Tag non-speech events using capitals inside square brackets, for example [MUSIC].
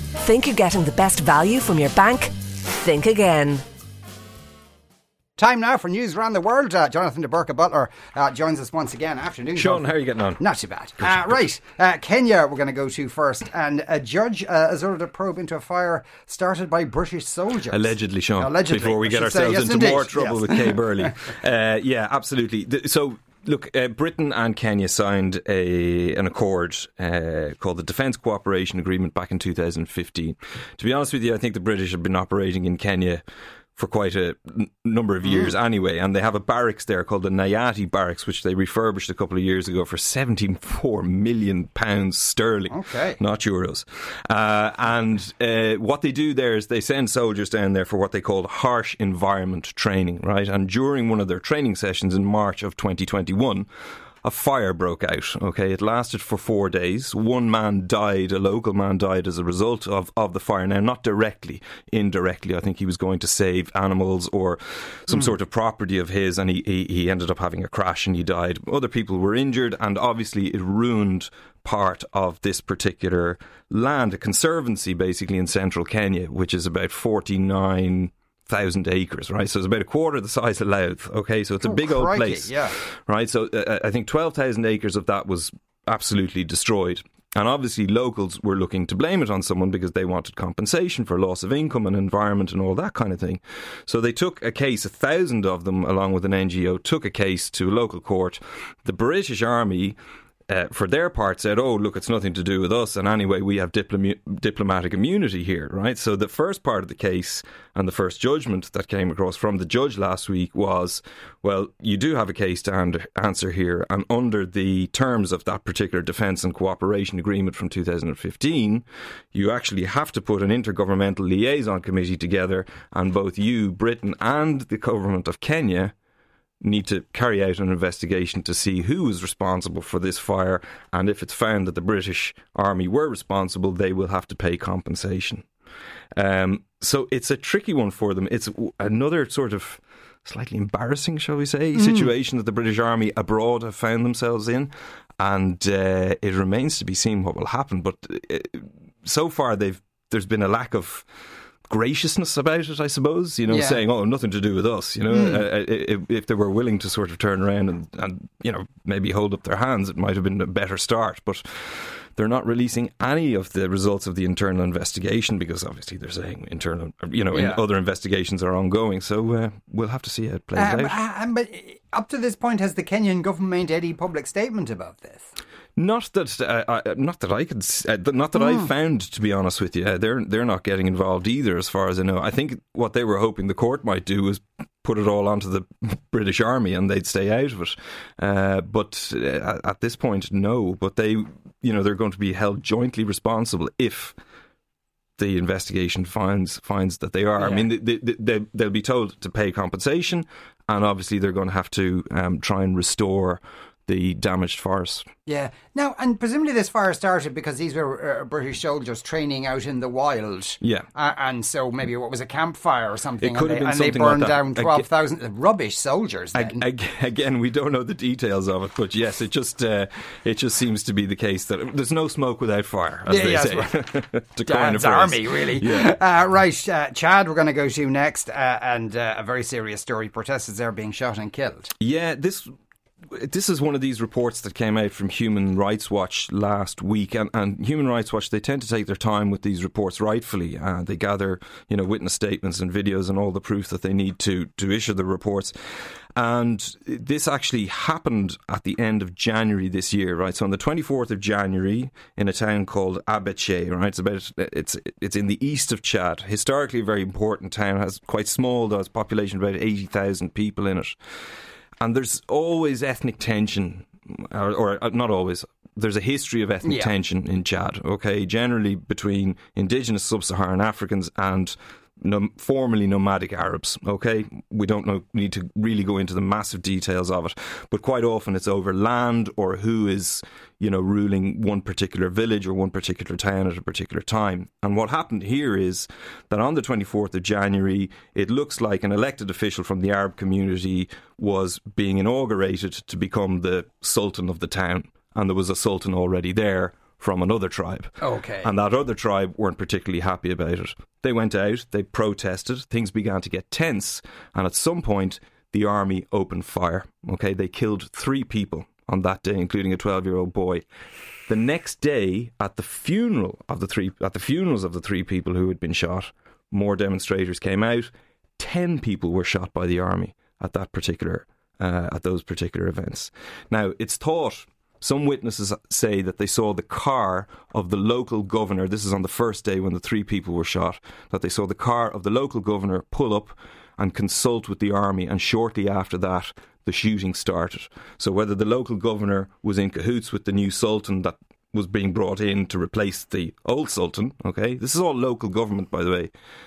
Think you're getting the best value from your bank? Think again. Time now for news around the world. Uh, Jonathan de Burca Butler uh, joins us once again. Afternoon. Sean, how are you getting on? Not too bad. Uh, right. Uh, Kenya, we're going to go to first. And a judge uh, has ordered a probe into a fire started by British soldiers. Allegedly, Sean. Allegedly. Before we I get should say. ourselves Yes, into indeed. more trouble Yes. with Kay Burley. [LAUGHS] uh, yeah, absolutely. Th- So. Look, uh, Britain and Kenya signed a an accord uh, called the Defence Cooperation Agreement back in 2015. To be honest with you, I think the British have been operating in Kenya for quite a n- number of years anyway, and they have a barracks there called the Nyati Barracks, which they refurbished a couple of years ago for 74 million pounds sterling, Okay. not euros. Uh, and uh, what they do there is they send soldiers down there for what they call harsh environment training, right? And during one of their training sessions in March of 2021, a fire broke out. Okay, it lasted for four days. One man died, a local man died as a result of, of the fire. Now, not directly, indirectly. I think he was going to save animals or some hmm. sort of property of his, and he, he, he ended up having a crash and he died. Other people were injured, and obviously it ruined part of this particular land, a conservancy basically in central Kenya, which is about 49 thousand acres, right? So it's about a quarter the size of Louth. Okay, so it's a Oh, big old place, yeah. right? So uh, I think twelve thousand acres of that was absolutely destroyed. And obviously, locals were looking to blame it on someone because they wanted compensation for loss of income and environment and all that kind of thing. So they took a case, a thousand of them, along with an NGO, took a case to a local court. The British Army uh, for their part said, "Oh, look, it's nothing to do with us, and anyway, we have diplom- diplomatic immunity here, right?" So the first part of the case and the first judgment that came across from the judge last week was, "Well, you do have a case to an- answer here, and under the terms of that particular defence and cooperation agreement from 2015, you actually have to put an intergovernmental liaison committee together, and both you, Britain, and the government of Kenya." Need to carry out an investigation to see who was responsible for this fire, and if it's found that the British Army were responsible, they will have to pay compensation. Um, so it's a tricky one for them. It's another sort of slightly embarrassing, shall we say, situation that the British Army abroad have found themselves in, and uh, it remains to be seen what will happen. But uh, so far, they've there's been a lack of graciousness about it, I suppose. You know, Yeah. saying, "Oh, nothing to do with us." You know, uh, if, if they were willing to sort of turn around and, and you know maybe hold up their hands, it might have been a better start. But they're not releasing any of the results of the internal investigation because obviously they're saying internal, you know, Yeah. in other investigations are ongoing. So uh, we'll have to see how it plays Um, out. uh, um, but up to this point, has the Kenyan government made any public statement about this? Not that, uh, I, not that I could, uh, not that Hmm. I found, to be honest with you. Uh, They're they're not getting involved either, as far as I know. I think what they were hoping the court might do was put it all onto the [LAUGHS] British Army and they'd stay out of it. Uh, but uh, at this point, no. But they, you know, they're going to be held jointly responsible if the investigation finds finds that they are. I mean, they, they, they, they'll be told to pay compensation, and obviously they're going to have to um, try and restore the damaged forest. Yeah. Now, and presumably this fire started because these were uh, British soldiers training out in the wild. Yeah. Uh, and so maybe what was a campfire or something. It could and have they, been and they something like burned that. down Aga- 12,000 rubbish soldiers. Ag- ag- [LAUGHS] Again, we don't know the details of it, but yes, it just uh, it just seems to be the case that there's no smoke without fire, as Yeah, they yeah, say. [LAUGHS] to [LAUGHS] Dad's army, really. Yeah. Uh, right, uh, Chad, we're going to go to next, uh, and uh, a very serious story. Protesters there being shot and killed. Yeah, this this is one of these reports that came out from Human Rights Watch last week, and, and Human Rights Watch they tend to take their time with these reports. Rightfully, uh, they gather you know witness statements and videos and all the proof that they need to to issue the reports. And this actually happened at the end of January this year, right? So on the 24th of January, in a town called Abeche, right? It's about it's it's in the east of Chad. Historically, a very important town. Has quite small, though, it's population about 80,000 people in it and there's always ethnic tension, or, or uh, not always. There's a history of ethnic Yeah. tension in Chad. Okay, generally between indigenous sub-Saharan Africans and nom- formerly nomadic Arabs. Okay, we don't know, need to really go into the massive details of it, but quite often it's over land or who is, you know, ruling one particular village or one particular town at a particular time. And what happened here is that on the 24th of January, it looks like an elected official from the Arab community was being inaugurated to become the sultan of the town. and there was a sultan already there from another tribe. Okay. And that other tribe weren't particularly happy about it. They went out, they protested, things began to get tense, and at some point, the army opened fire. Okay, they killed three people on that day, including a 12 year old boy. The next day, at the funeral of the three, at the funerals of the three people who had been shot, more demonstrators came out. Ten people were shot by the army at that particular, uh, at those particular events. Now, it's thought some witnesses say that they saw the car of the local governor. This is on the first day when the three people were shot. That they saw the car of the local governor pull up and consult with the army, and shortly after that, the shooting started. So whether the local governor was in cahoots with the new sultan that was being brought in to replace the old sultan, okay, this is all local government, by the way.